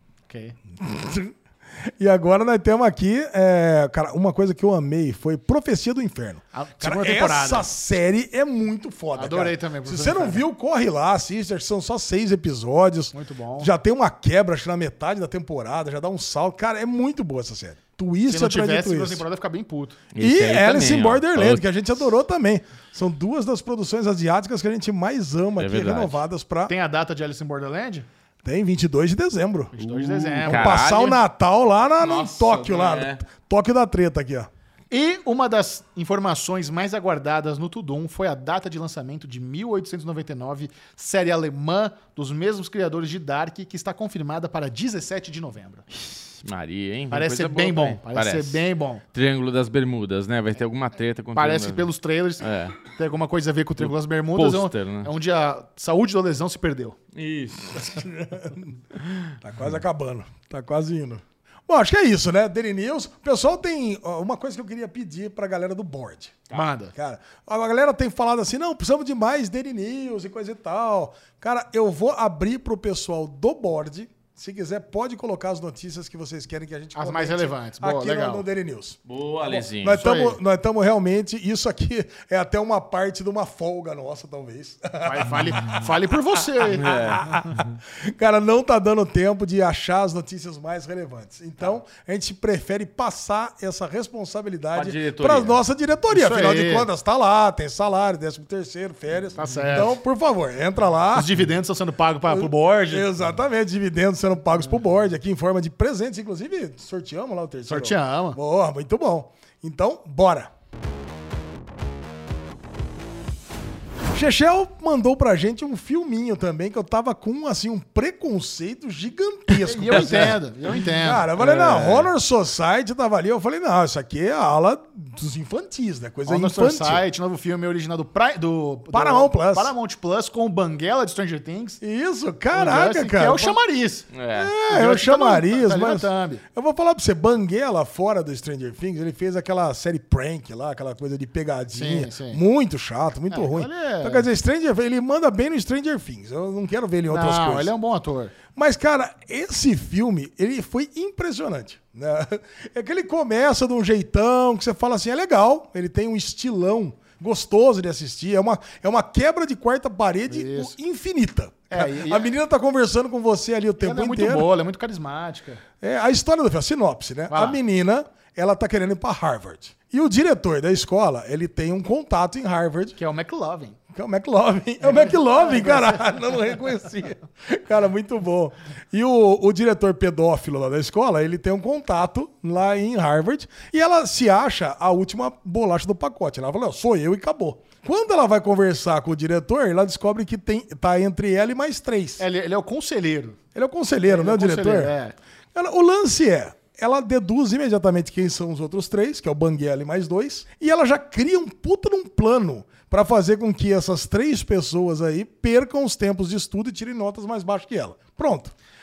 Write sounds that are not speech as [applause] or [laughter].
ok. E agora nós temos aqui, é, cara, uma coisa que eu amei foi Profecia do Inferno. A Cara, segunda temporada. essa série é muito foda. Adorei cara. também, Se Profecia você do não viu, corre lá, assiste. Acho que São só seis episódios. Muito bom. Já tem uma quebra, acho que na metade da temporada, já dá um salto. Cara, é muito boa essa série. Twist Se não atrás de tivesse, a segunda twist. temporada ia ficar bem puto. Esse E aí Alice também, in ó. Borderland, Outro- que a gente adorou também. São duas das produções asiáticas que a gente mais ama É aqui, verdade. renovadas pra. Tem... Tem a data de Alice in Borderland? 22 de dezembro. É um 22 de Uh, dezembro. cara. Passar Caralho. o Natal lá na, no Nossa, Tóquio, lá. né? Tóquio da treta aqui, ó. E uma das informações mais aguardadas no Tudum foi a data de lançamento de 1899, série alemã dos mesmos criadores de Dark, que está confirmada para 17 de novembro. Maria, hein? Parece ser Coisa bem boa, bom. né? é Parece, ser bem bom. Triângulo das Bermudas, né? Vai ter alguma treta com o Parece que Triângulo pelos trailers É. tem alguma coisa a ver com o Triângulo das Bermudas. pôster, é, um, né? é onde a saúde da lesão se perdeu. das- Isso. Tá quase acabando. Tá quase indo. Bom, acho que é isso, né? Daily News. Pessoal, tem ó, uma coisa que eu queria pedir pra galera do board. Manda. Cara, a galera tem falado assim, não, precisamos de mais Daily News e coisa e tal. Cara, eu vou abrir pro pessoal do board. Se quiser, pode colocar as notícias que vocês querem que a gente As comente mais relevantes. Boa, Aqui no- legal. no Daily News. Boa, Alezinho. Nós Isso aí. estamos realmente. Isso aqui é até uma parte de uma folga nossa, talvez. [laughs] Fale, fale, fale por você. É. Cara, não tá dando tempo de achar as notícias mais relevantes. Tá. Então, a gente prefere passar essa Pra responsabilidade diretoria. para nossa diretoria. Isso Afinal aí. de contas, tá lá, tem salário, 13 terceiro, férias. Tá certo. Então, por favor, entra lá. Os dividendos estão sendo pagos para o Ah, board. Exatamente, dividendos sendo pagos pro board aqui em forma de presentes, inclusive, sorteamos lá o terceiro. Sorteamos. Boa, muito bom. Então, bora. Chechel mandou pra gente um filminho também que eu tava com assim um preconceito gigantesco. [laughs] E eu entendo, É. eu entendo. Cara, eu falei, não, Honor Society tava ali, eu falei, não, isso aqui é a ala dos infantis, né? Coisa Honor infantil. Society, novo filme original do, Pri- do- do Paramount Plus. Paramount Plus com o Banguela de Stranger Things. Isso, O caraca, Justin, cara. Que é o chamariz. O É. É, eu Justin tá no- chamaria, tá ali na mas. thumb. Eu vou falar pra você, Banguela, fora do Stranger Things, ele fez aquela série prank lá, aquela coisa de pegadinha. Sim, sim. Muito chato, muito É, ruim. ele é- Então, quer dizer, Stranger ele manda bem no Stranger Things. Eu não quero ver ele em outras Não, coisas. ele é um bom ator. Mas, cara, esse filme, ele foi impressionante. Né? [laughs] É que ele começa de um jeitão que você fala assim, é legal, ele tem um estilão gostoso de assistir, é uma, é uma quebra de quarta parede Isso. infinita. É, e- a menina tá conversando com você ali o tempo Ela é muito inteiro. boa, ela é muito carismática. É, a história do filme, a sinopse, né? Vai a lá. menina, ela tá querendo ir pra Harvard. E o diretor da escola, ele tem um contato em Harvard, Que é o McLovin. que é o McLovin. É o McLovin, caralho, eu não reconhecia. Cara, muito bom. E o, o diretor pedófilo lá da escola, ele tem um contato lá em Harvard e ela se acha a última bolacha do pacote. Ela fala, "Não, sou eu e acabou. Quando ela vai conversar com o diretor, ela descobre que tem, tá entre ela e mais três. Ele, ele é o conselheiro. Ele é o conselheiro, Ele é né, o o diretor? conselheiro, é. Ela- o lance é, ela deduz imediatamente quem são os outros três, que é o Banguela e mais dois, e ela já cria um puta num plano pra fazer com que essas três pessoas aí percam os tempos de estudo e tirem notas mais baixas que ela. Pronto.